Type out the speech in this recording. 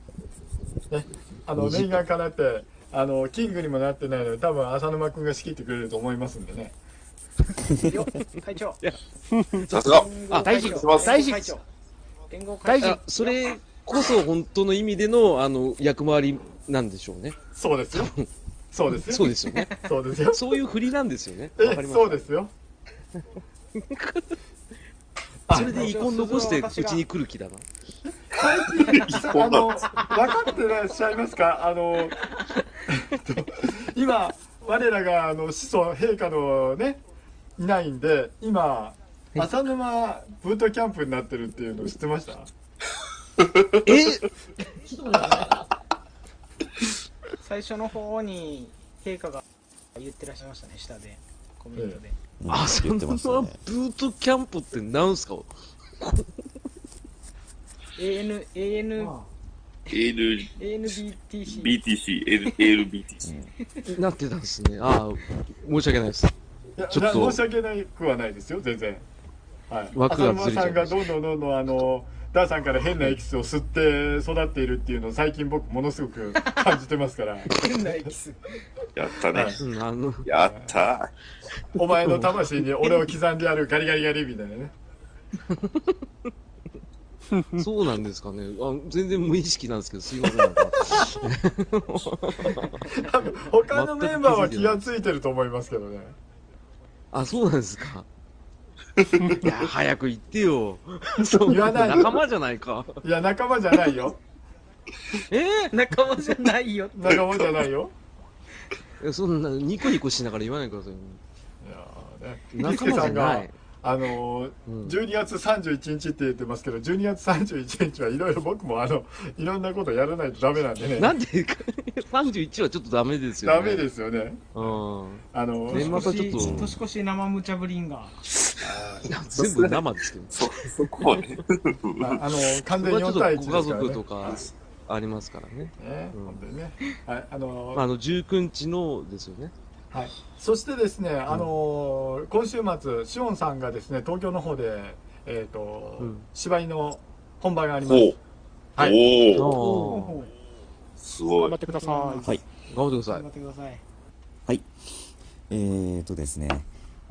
あの、二時間念願かなって、あの、キングにもなってないので、多分浅沼くんが仕切ってくれると思いますんでね。よ会長さすがあ大事大事会長連合ほ会大ど長あそれこそ本当の意味での、あの、役回りなんでしょうね。そうですよ。そうですよ。そうですよね。そうですよ。そういう振りなんですよね。わかえ、りまそうしですよ。た。それで遺恨残して、うちに来る気だな。 あの、分かってらっしゃいますかあの、えっと今、我らが、あの、始祖陛下のね、いないんで、今、浅沼ブートキャンプになってるっていうの知ってましたえ最初の方に陛下が言ってらっしゃいましたね下でコメントで、うんあ、そ言んっなてブましたね。ートキャンプってなんすか AN AN ALBTC、 ANBTC ALBTC。なってたんですね。ああ、申し訳ないです。いやちょっとな申し訳なくはないですよ、全然。はい、枠浅沼がずれちゃさいましたんがどんどんどんどん、あの、ダーさんから変なエキスを吸って育っているっていうのを最近僕ものすごく感じてます から、変なエキスやったね。うん、あの、やったお前の魂に俺を刻んでやるガリガリガリみたいなね。そうなんですかね。あ全然無意識なんですけど、すいません。なんか他のメンバーは気がついてると思いますけどね。あ、そうなんですか。いや、早く言ってよ。そう言わない仲間じゃないか。いや、仲間じゃないよ。え 仲間じゃないよ仲間じゃないよ。ーそんな、ニコニコしながら言わないでください。いやーね、仲間じゃなミキテさんがい。あのーうん12月31日って言ってますけど、12月31日はいろいろ僕もあの、いろんなことやらないとダメなんでね。なんで、31はちょっとダメですよ、ね。ダメですよね。うん。あのー年末はちょっ年と越し、年越し生無茶ぶりんが全部生ですけど。そ、そこはね。ああのー完そ全れにはち4ょっと対1でご家すからね。族とかありますからね。ね、うん本当にね。はい、あのーまあ、あの、19日のですよね。はい、そしてですね、あのー今週末、シオンさんがですね、東京の方で、えっ、と、うん芝居の本番がありまおす。おはい。ああおー頑すご頑張いっ。てください。はい。張ってください頑張。ってくださいはい。えーとですね、